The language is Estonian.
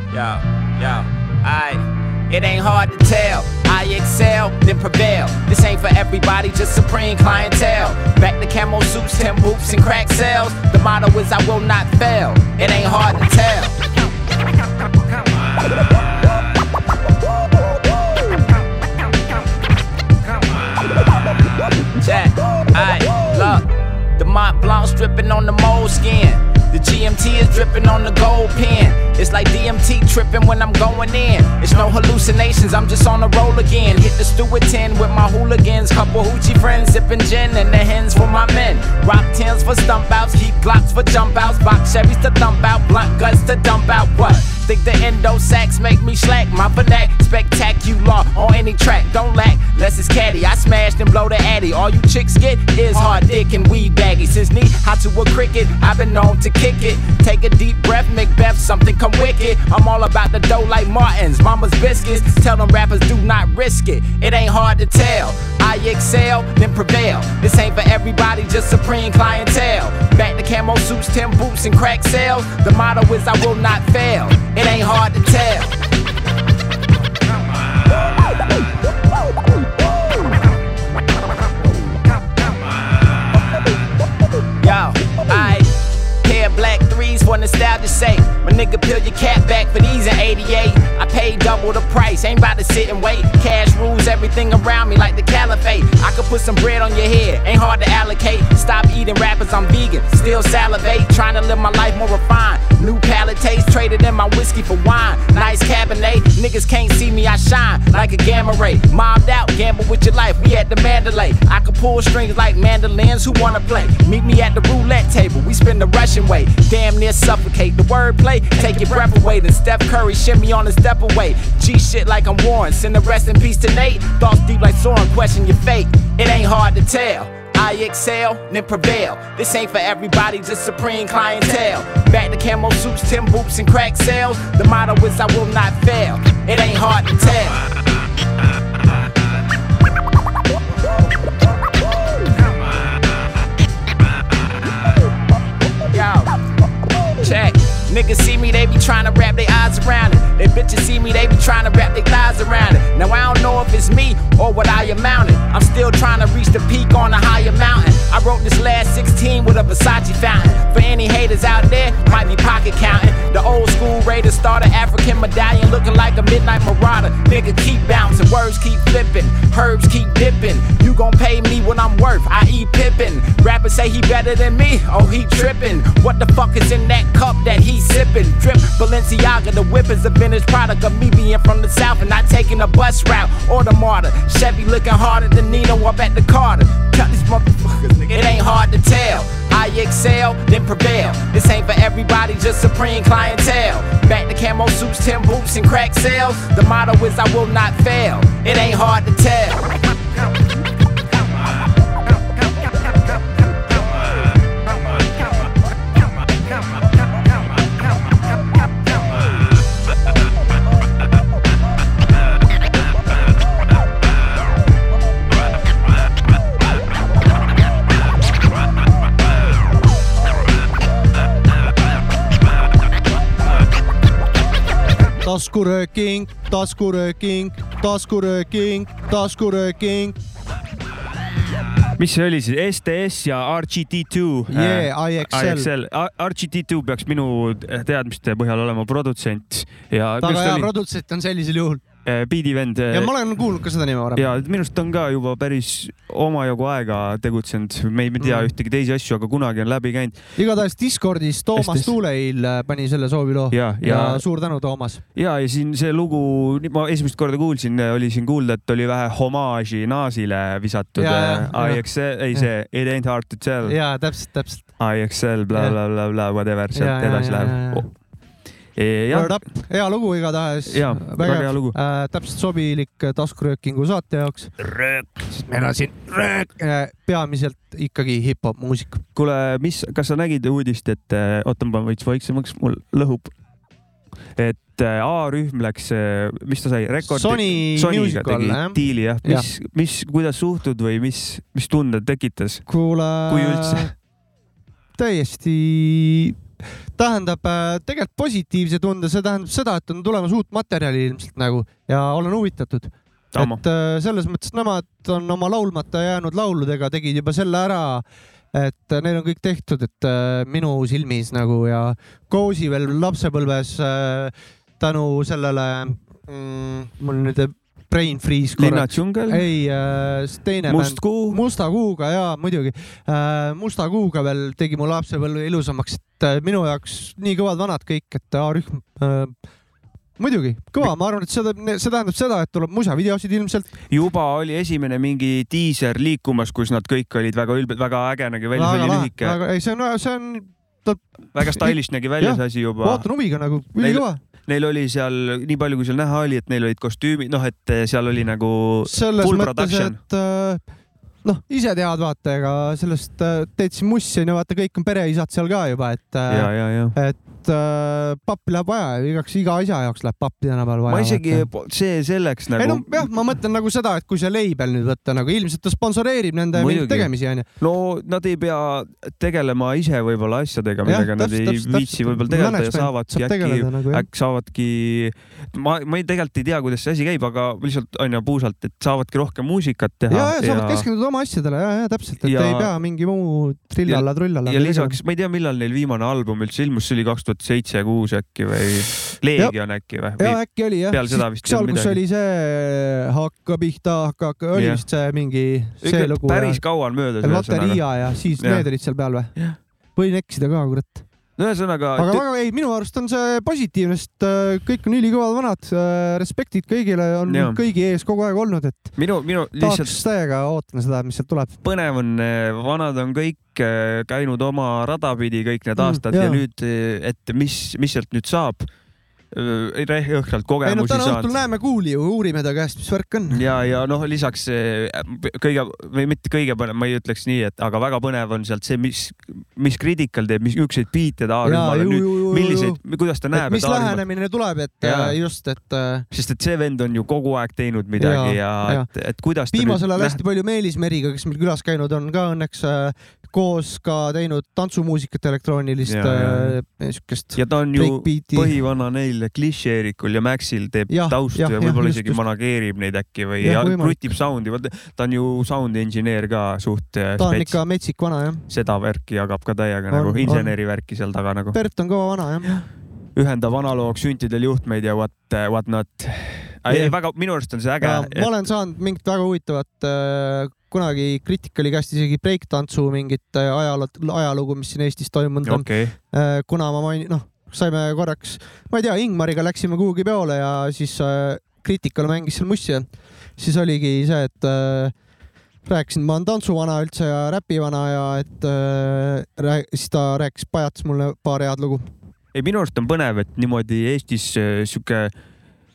yeah, yeah. I It ain't hard to tell. I excel, then prevail. This ain't for everybody, just supreme clientele. Back to camo suits, ten boots, and crack sales. The motto is I will not fail. It ain't hard to tell. Check, alright, look. The Mont Blanc stripping on the mole skin. The GMT is dripping on the gold pen. It's like DMT tripping when I'm going in. It's no hallucinations, I'm just on the roll again. Hit the Stewart 10 with my hooligans. Couple hoochie friends sipping gin and the hens for my men. Rock tens for stump outs, keep glocks for jump outs. Box Chevys to thump out, blunt guts to dump out. What? Think the endo sacks make me slack. My vernac spectacular on any track. Don't lack, less it's caddy. I smashed and blow the addy. All you chicks get is hard dick and weed baggy. Since knee hot to a cricket, I've been known to kick it. Take a deep breath, Macbeth, something come wicked. I'm all about the dough like Martins, mama's biscuits. Tell them rappers do not risk it. It ain't hard to tell. I excel, then prevail. This ain't for everybody, just supreme clientele. Back to camo suits, ten boots, and crack sales. The motto is I will not fail. It ain't hard to tell. For nostalgia's sake. My nigga, peel your cap back for these in 88. I paid double the price, ain't about to sit and wait. Cash rules everything around me like the caliphate. I could put some bread on your head, ain't hard to allocate. Stop eating rappers, I'm vegan. Still salivate, trying to live my life more refined. New palate taste, traded in my whiskey for wine. Nice Cabernet, niggas can't see me, I shine like a gamma ray. Mobbed out, gamble with your life, we at the Mandalay. I could pull strings like mandolins, who wanna play? Meet me at the roulette table, we spin the Russian way. Damn near suffocate, the wordplay, take your breath away. Then Steph Curry shimmy on the step away. G shit like I'm Warren, send a rest in peace to Nate. Thoughts deep like Soren, question your fate. It ain't hard to tell. I excel, then prevail. This ain't for everybody, just supreme clientele. Back to camo suits, Tim boots, and crack sales. The motto is I will not fail. It ain't hard to tell. Niggas see me, they be trying to wrap their eyes around it. They bitches see me, they be trying to wrap their thighs around it. Now I don't know if it's me or what I amounted. I'm still trying to reach the peak on a higher mountain. I wrote this last 16 with a Versace fountain. For any haters out there, might be pocket counting. School Raiders starter, African medallion looking like a midnight marauder. Nigga keep bouncing, words keep flipping, herbs keep dipping. You gon' pay me what I'm worth, I eat pippin'. Rappers say he better than me, oh he trippin'. What the fuck is in that cup that he sippin'? Drip Balenciaga, the whip is a vintage product of me being from the south and not taking a bus route or the martyr. Chevy looking harder than Nino up at the Carter. Cut these motherfuckers, nigga. It ain't hard to tell. I excel, then prevail. This ain't for everybody, just supreme clientele. Back to camo suits, ten boots, and crack sales. The motto is I will not fail. It ain't hard to tell. Taskurööking, taskurööking, taskurööking, taskurööking. mis see oli siis, STS ja RGT2? Yeah, IXL, IXL., RGT2 peaks minu teadmiste põhjal olema produtsent ja. väga hea produtsent on sellisel juhul Eh, Beat'i vend. ja ma olen kuulnud ka seda nime varem. ja minu arust on ka juba päris omajagu aega tegutsenud, me ei tea mm. ühtegi teisi asju, aga kunagi on läbi käinud. igatahes Discordis Toomas Estes. Tuuleil äh, pani selle sooviloo ja, ja, ja suur tänu, Toomas. ja, ja siin see lugu, ma esimest korda kuulsin, oli siin kuulda, et oli vähe homaaži Naasile visatud. IXL, ei see It ain't hard to tell. ja täpselt, täpselt. IXL bla, bla, bla, bla, whatever, sealt edasi läheb Word up, hea lugu igatahes. väga hea lugu äh,. täpselt sobilik taskuröökingu saate jaoks. sest meil on siin röök, äh, peamiselt ikkagi hip-hop muusika. kuule, mis, kas sa nägid uudist, et äh, oota, ma panen veits vaiksemaks, mul lõhub. et äh, A-rühm läks, mis ta sai, rekordi. Sony tegi jah. diili jah, mis ja., mis, kuidas suhtud või mis, mis tunded tekitas? kuule. kui üldse? täiesti tähendab äh, tegelikult positiivse tunde, see tähendab seda, et on tulemas uut materjali ilmselt nagu ja olen huvitatud. et äh, selles mõttes nemad on oma laulmata jäänud lauludega, tegid juba selle ära, et neil on kõik tehtud, et äh, minu silmis nagu ja Koosi veel lapsepõlves tänu sellele mm,, mul nüüd Brain Freeze korra. linnadžungel? ei äh,, teine Must kuu? Musta kuuga ja muidugi äh,. Musta kuuga veel tegi mu lapsepõlve ilusamaks, et äh, minu jaoks nii kõvad vanad kõik, et A-rühm äh, muidugi, kõva, ma arvan, et seda, see tähendab seda, et tuleb musavideosid ilmselt. juba oli esimene mingi diiser liikumas, kus nad kõik olid väga ülbed, väga äge nägi välja, see oli lühike. ei, see on, see on ta.... väga stylish nägi välja see asi juba. vaatan huviga nagu, ülikõva neil oli seal, nii palju kui seal näha oli, et neil olid kostüümid, noh, et seal oli nagu selles full mõttes, production. et äh, noh, ise tead, vaata, ega sellest äh, teed siin mussi onju, vaata, kõik on pereisad seal ka juba, et, äh, et äh, pappi läheb vaja, igaks, iga asja jaoks läheb pappi tänapäeval vaja. ma isegi, see selleks nagu. ei no jah, ma mõtlen nagu seda, et kui see label nüüd võtta nagu ilmselt ta sponsoreerib nende tegemisi onju. no nad ei pea tegelema ise võib-olla asjadega, millega nad ei täpselt, viitsi võib-olla tegeleda ja saavadki saab äkki, nagu, äkki saavadki, ma, ma ei tegelikult ei tea, kuidas see asi käib, aga lihtsalt onju puusalt, et saavadki rohkem muusikat teha. ja, ja saavad keskenduda oma asjadele ja, ja täpselt, et ja, ei pea mingi muu trillalla-trullalla. ja lisaks, ma ei tea, millal neil viimane album üldse ilmus, see oli kaks tuhat seitse, kuus äkki või Leegion äkki või? ja äkki oli jah. peale seda vist seal, kus oli see Hakka pihta, hakka, hakka, oli vist see mingi see Ükle, lugu. päris kaua on möödas. Loteria ja siis need olid seal peal või? võin eksida ka, kurat no ühesõnaga. aga väga, ei, minu arust on see positiivne, sest äh, kõik on ülikõvad vanad, äh, respektid kõigile on ja. kõigi ees kogu aeg olnud, et. minu, minu lihtsalt. tahaks täiega ootan seda, mis sealt tuleb. põnev on, äh, vanad on kõik käinud oma rada pidi kõik need mm, aastad mm, ja. ja nüüd, et mis, mis sealt nüüd saab jõhkralt kogemusi saanud. täna õhtul näeme kuuli ju, uurime ta käest, mis värk on. ja, ja noh, lisaks kõige või mitte kõige põnev, ma ei ütleks nii, et aga väga põnev on sealt see, mis, mis Critical teeb, mis niisuguseid biite ta A-rühmale nüüd, milliseid, kuidas ta näeb. mis lähenemine tuleb, et ja. just, et. sest et see vend on ju kogu aeg teinud midagi ja, ja, ja. et, et kuidas. viimasel ajal hästi palju Meelis Meriga, kes meil külas käinud on ka õnneks koos ka teinud tantsumuusikat elektroonilist niisugust. ja ta on ju põhivana neil klišeerikul ja Maxil teeb ja, taustu ja, ja võib-olla isegi just. manageerib neid äkki või ja, krutib sound'i, ta on ju sound engineer ka suht. Äh, ta on ikka metsik vana jah. seda värki jagab ka täiega on, nagu inseneri värki seal taga nagu. Bert on kõva vana jah. ühendab analoog süntidel juhtmeid ja what, äh, what not. väga, minu arust on see äge. ma olen saanud mingit väga huvitavat äh, kunagi Criticali käest isegi breaktantsu mingit äh, ajalugu, ajalugu, mis siin Eestis toimunud on okay.. kuna ma mainin, noh saime korraks, ma ei tea, Ingmariga läksime kuhugi peole ja siis äh, Critical mängis seal mussi ja siis oligi see, et äh, rääkisin, ma olen tantsuvana üldse ja räpivana ja et äh, siis ta rääkis, pajatas mulle paar head lugu. ei, minu arust on põnev, et niimoodi Eestis äh, sihuke äh,